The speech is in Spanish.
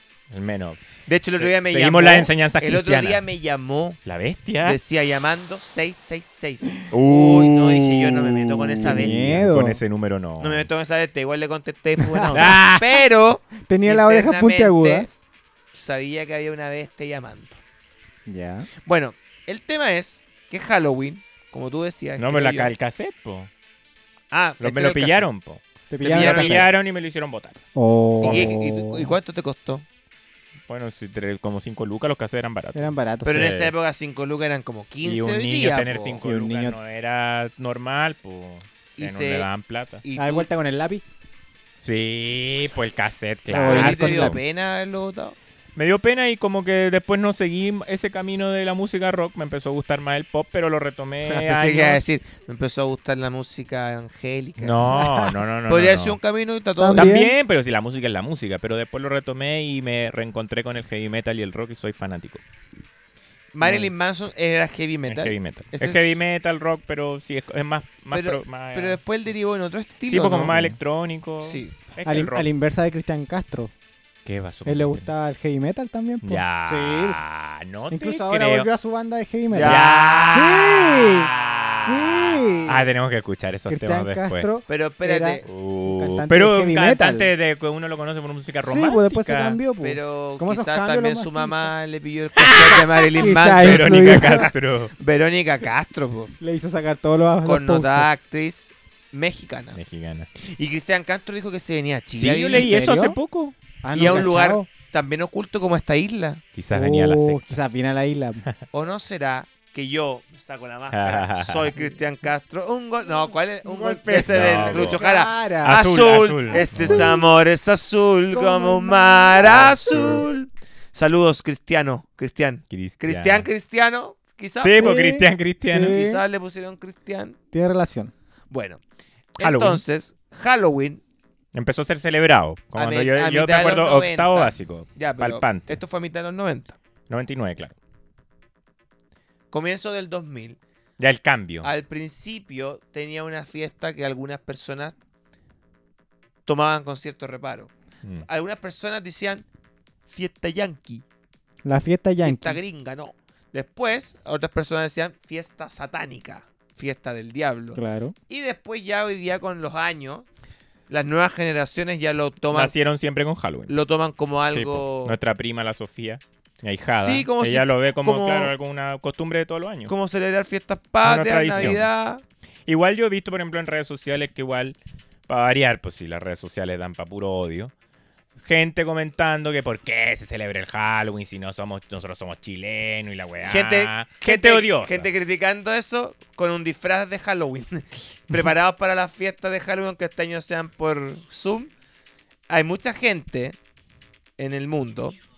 Al menos. De hecho, el otro día me Seguimos llamó. las enseñanzas El otro cristianas. día me llamó, La bestia. decía llamando 666. Uh, Uy, no, dije yo no me meto con esa bestia. miedo. Con ese número no. Ah, No me meto con esa bestia. Igual le contesté, fue buena onda. Pero Tenía las orejas Internamente. puntiagudas. sabía que había una bestia llamando. Ya. Bueno, el tema es que Halloween, como tú decías. No, me la creo yo- cal cassette, po. Ah, Lo- me creo lo que- pillaron, po. Te Me lo pillaron la pillaron. casa. pillaron y me lo hicieron botar. Oh. ¿Y, y- y cuánto te costó? Bueno, si tre- como 5 lucas los cassettes eran baratos. Eran baratos. Pero en sé. esa época 5 lucas eran como 15 y un hoy niño día, tener po. 5 Y un lucas niño- no era normal, po. Y Que no se- le daban plata. Y Dar tú- vuelta con el lápiz. Sí, pues el cassette, Claro, claro. ¿a ti te con dio lápiz. pena haberlo votado? Me dio pena y como que después no seguí ese camino de la música rock. Me empezó a gustar más el pop, pero lo retomé. Pensé que iba a años- decir, me empezó a gustar la música angélica. No, no, no, no. Podría no, ser no. un camino y está todo También. bien. También, pero si la música es la música. Pero después lo retomé y me reencontré con el heavy metal y el rock y soy fanático. Marilyn Manson era heavy metal, Es heavy metal. Es, Ese es- heavy metal, rock, pero sí, es, es más, más, Pero- pro- Ah, más- pero después él derivó en otro estilo. tipo pues, como ¿no? más electrónico. Sí. Es que Al, el in- rock. a la inversa de Cristian Castro. ¿Qué pasó? Él le gustaba el heavy metal también. po. Sí. Ya. No te Incluso ahora creo. volvió a su banda de heavy metal. Ya. Sí, sí. Ah, tenemos que escuchar esos Cristian temas después. Castro. Pero espérate, Era- Uh, cantante pero de un heavy cantante de que uno lo conoce por música romántica. Sí, pues después se cambió. Pues. pero ¿Cómo esos quizás cambios también los su más mamá le pilló el cassette de Marilyn Quizás Manson. influyó. Verónica Castro. Verónica Castro, po, Le hizo sacar todos los, los connotada actriz mexicana. Mexicana. Y Cristian Castro dijo que se venía a Sí, Chile. a yo vivir. leí eso serio? hace poco. posters. Ah, y no, a un lugar cachao. también oculto como esta isla. Quizás venía a la Oh, sexta. Quizás viene a la isla. ¿O no será que yo me saco la máscara? Soy Cristian Castro. Un gol. No, ¿cuál es? Un golpe ese No, del Lucho Jara. Ah. Cara. Azul, Azul, azul. Este Azul. es amor es azul Como como un un mar mar azul. Saludos, Cristiano. Cristian. Cristian, Cristiano. Cristiano. Quizás. Sí, pues Sí, Cristian, Cristiano. sí. Quizás le pusieron Cristian. Tiene relación. Bueno. Halloween. Entonces, Halloween. Empezó a ser celebrado. A Cuando mi- yo, a yo mitad de me acuerdo, los 90. octavo básico. Ya, pero Palpante. esto fue a mitad de los 90. 99, claro. Comienzo del 2000. Ya el cambio. Al principio tenía una fiesta que algunas personas tomaban con cierto reparo. Mm. Algunas personas decían fiesta yankee, La fiesta fiesta yankee. gringa, no. Después, otras personas decían fiesta satánica, fiesta del diablo. Claro. Y después ya hoy día con los años, las nuevas generaciones ya lo toman, Nacieron siempre con Halloween. lo toman como Sí, algo... po. Nuestra prima, la Sofía, mi ahijada. Sí, como ella si- lo ve como, como- claro, alguna costumbre de todos los años. como celebrar fiestas Una patrias, Ah, tradición. Navidad. Igual yo he visto, por ejemplo, en redes sociales que igual, para variar, pues si las redes sociales dan para puro odio, gente comentando que por qué se celebra el Halloween si no somos nosotros somos chilenos y la weá. Gente, Ah, gente odiosa. Gente criticando eso con un disfraz de Halloween. Preparados para las fiestas de Halloween, que este año sean por Zoom. Hay mucha gente en el mundo